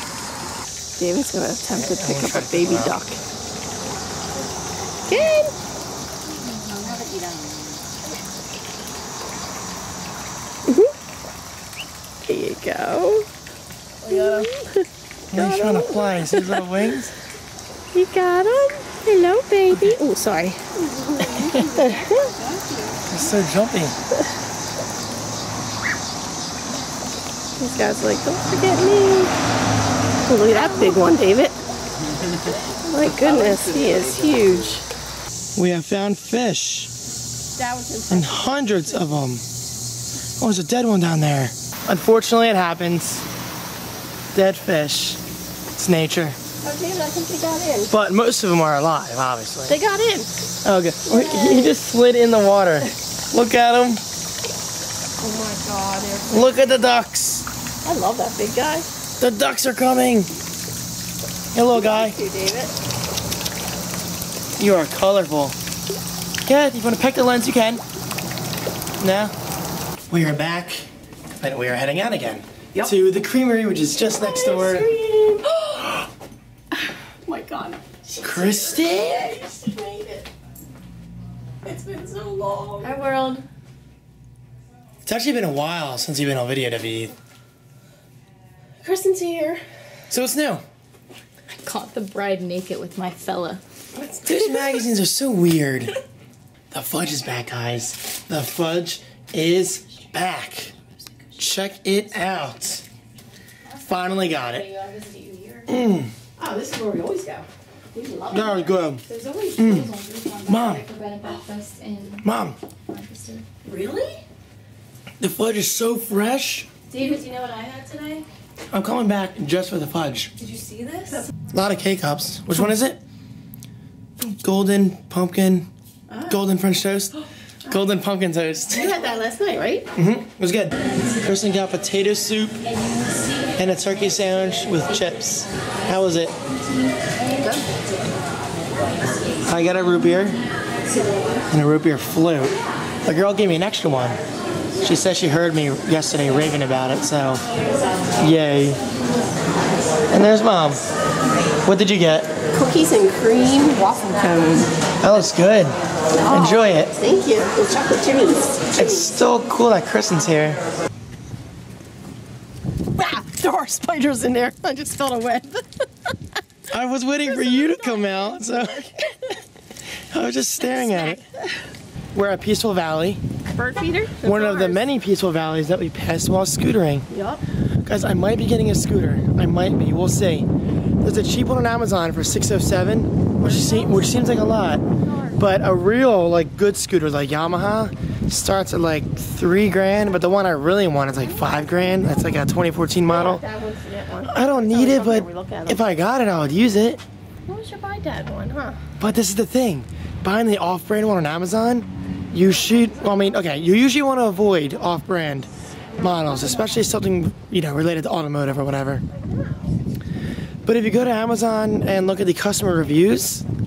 David's gonna attempt to pick up a baby duck. Good. Mm-hmm. There you go. Oh, yeah. Mm-hmm. He's trying to fly. See his little wings? You got him. Hello, baby. Oh, sorry. He's so jumpy. These guys like, don't forget me. Oh, look at that big one, David. My goodness, he is huge. We have found fish. And hundreds of them. Oh, there's a dead one down there. Unfortunately, it happens. Dead fish. It's nature. Oh, David, I think they got in. But most of them are alive, obviously. They got in. Oh, good. Wait, He just slid in the water. Look at him. Oh my God, Look at the ducks. I love that big guy. The ducks are coming. Hello, guy. You, David. You are colorful. Yeah, if you want to peck the lens, you can. No? We are back, and we are heading out again. yep. To the creamery, which is just next door. oh my God. Christy? She made it. It's been so long. Hi world. It's actually been a while since you've been on video, W. Kristen's here. So what's new? I caught the bride naked with my fella. Those magazines are so weird. The fudge is back, guys. The fudge is back. Check it out. Finally got it. Mm. Oh, this is where we always go. We love it. That was good. There's always mm. clothes on Groupon Mom. for bed and breakfast in Mom, Really? the fudge is so fresh. David, do you know what I had today? I'm coming back just for the fudge. Did you see this? A lot of K-cups. Which one is it? Golden pumpkin, golden French toast, golden pumpkin toast. You had that last night, right? Mhm. It was good. Kristen got potato soup and a turkey sandwich with chips. How was it? I got a root beer and a root beer float. The girl gave me an extra one. She says she heard me yesterday raving about it, so yay. And there's mom. What did you get? Cookies and cream waffle cone. That looks good. Enjoy it. Thank you. And chocolate chimneys. It's still cool that Kristen's here. Ah, there are spiders in there. I just felt a web. I was waiting for you to come out, so I was just staring at it. We're at Peaceful Valley, Bird feeder? one of the many peaceful valleys that we passed while scootering. Yup. Guys, I might be getting a scooter. I might be. We'll see. There's a cheap one on Amazon for 607, which seems which seems like a lot, but a real like good scooter like Yamaha starts at like three grand. But the one I really want is like five grand. That's like a 2014 model. Dad wants to get one. I don't need it, but We look at 'em. if I got it, I would use it. What was your buy dad one, huh? But this is the thing. Buying the off-brand one on Amazon, you should. Well, I mean, okay, you usually want to avoid off-brand models, especially something you know related to automotive or whatever. But if you go to Amazon and look at the customer reviews,